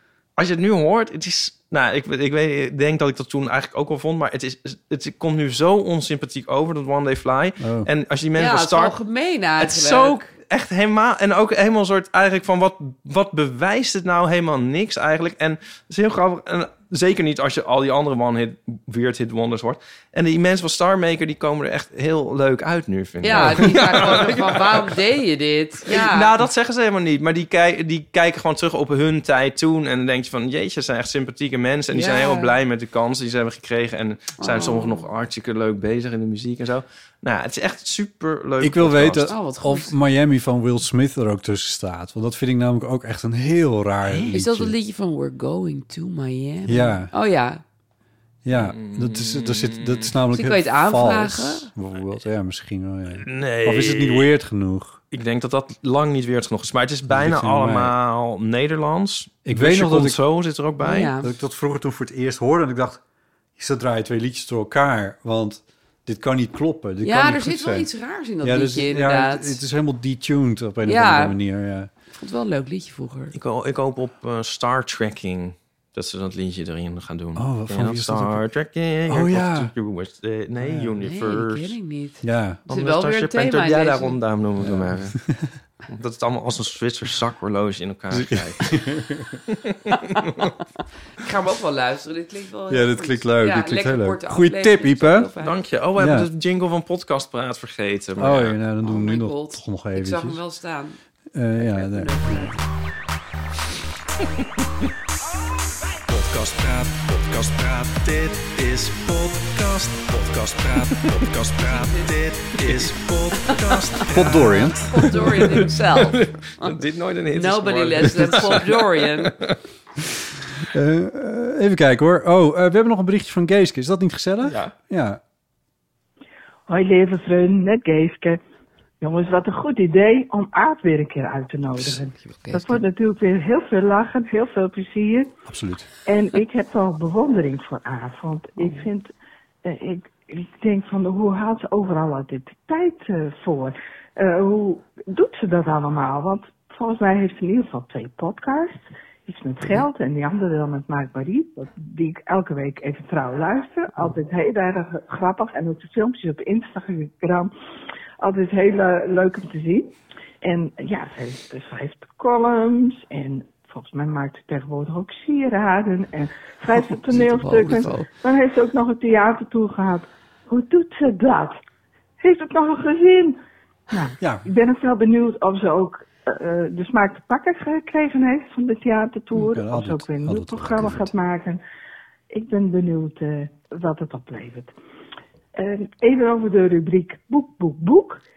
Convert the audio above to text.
als je het nu hoort, het is... Nou, ik, ik, weet, ik denk dat ik dat toen eigenlijk ook al vond, maar het, is, het komt nu zo onsympathiek over, dat One Day Fly. Oh. En als je die mensen Ja, van het is Star algemeen het is zo eigenlijk. echt helemaal... En ook helemaal een soort eigenlijk van... Wat, wat bewijst het nou helemaal niks eigenlijk? En het is heel grappig. En zeker niet als je al die andere one-hit... Weird Hit Wonders hoort. En die mensen van Star Maker... die komen er echt heel leuk uit nu, vind ik. Ja, die zijn gewoon van, waarom deed je dit? Ja. Nou, dat zeggen ze helemaal niet. Maar die, kij- die kijken gewoon terug op hun tijd toen. En dan denk je van, jeetje, het zijn echt sympathieke mensen. En die Ja. zijn heel blij met de kans die ze hebben gekregen. En zijn Oh. sommigen nog hartstikke leuk bezig in de muziek en zo. Nou, het is echt super leuk. Ik wil weten Oh, wat goed. of Miami van Will Smith er ook tussen staat. Want dat vind ik namelijk ook echt een heel raar liedje. Is dat het liedje van We're Going to Miami? Ja. Oh ja. Ja, dat is, dat zit, dat is namelijk Misschien Dus kan je het heel vals, aanvragen? Bijvoorbeeld, ja, misschien wel. ja. Nee. Of is het niet weird genoeg? Ik denk dat dat lang niet weer genoeg is. Maar het is ligt bijna helemaal allemaal Nederlands. Ik weet nog dat ik- zo zit er ook bij. Oh, ja. Dat ik dat vroeger toen voor het eerst hoorde en ik dacht... ze draaien twee liedjes door elkaar, want dit kan niet kloppen. Dit kan ja, niet er goed zit wel zijn. iets raars in dat dus- liedje, inderdaad. het, het is helemaal detuned op een Ja. of andere manier. Ja. Ik vond het wel een leuk liedje vroeger. Ik, ho- ik hoop op eh, Star Trekking. Dat ze dat liedje erin gaan doen. Oh, Ken wat- je van dat? wie is dat Star Trekking. Oh, Across ja. the West- eh, nee, Nee, Universe. dat ken ik niet. ja. Er zit Anders wel dan weer een Chip en thema in Tut. Ja, deze. daarom, daarom noemen we hem even. Omdat het allemaal als een Zwitser zakhorloge in elkaar kijkt. Ik ga hem ook wel luisteren. Dit klinkt wel Ja, heel dit goed. klinkt leuk, dit klinkt lekker heel leuk. korte Goeie aflevering, tip, Ipe. dat is wel fijn. Dank je. Oh, we hebben Ja. de jingle van Podcastpraat vergeten. Oh Maar ja, nou, dan doen Oh we nu my nog, God. toch nog Ik eventjes. zag hem wel staan. Eh, ja, nee. Podcastpraat, Podcastpraat, dit is podcast. Podcastpraat, Podcastpraat, dit is podcast. Pop Dorian. Bob Dorian himself. dit nooit een hit Nobody less than Bob Dorian. Eh, eh, even kijken hoor. Oh, eh, we hebben nog een berichtje van Geeske. Is dat niet gezellig? Ja. Ja. Hoi lieve vrienden, net Geeske. Jongens, wat een goed idee om Aad weer een keer uit te nodigen. Dat wordt natuurlijk weer heel veel lachen, heel veel plezier. absoluut. En ik heb wel bewondering voor Aad, want ik vind, eh, ik, ik denk van hoe haalt ze overal altijd de tijd eh, voor? Eh, hoe doet ze dat allemaal? Want volgens mij heeft ze in ieder geval twee podcasts. Iets met geld en die andere dan met Mark Marie, dat- die ik elke week even trouw luister. Altijd heel erg grappig en ook de filmpjes op Instagram. Altijd heel eh, leuk om te zien. En eh, ja, ze heeft, ze heeft columns en volgens mij maakt ze tegenwoordig ook sieraden en schrijft ze toneelstukken. Dan heeft ze ook nog een theater toe gehad. Hoe doet ze dat? Heeft het nog een gezin? Nou, Ja. ik ben ook wel benieuwd of ze ook eh, eh, de smaak te pakken gekregen heeft van de Ja, theatertour. Of altijd- ze ook weer een nieuw altijd wel programma lekker gaat maken. Ik ben benieuwd eh, wat het oplevert. Eh, even over de rubriek boek, boek, boek.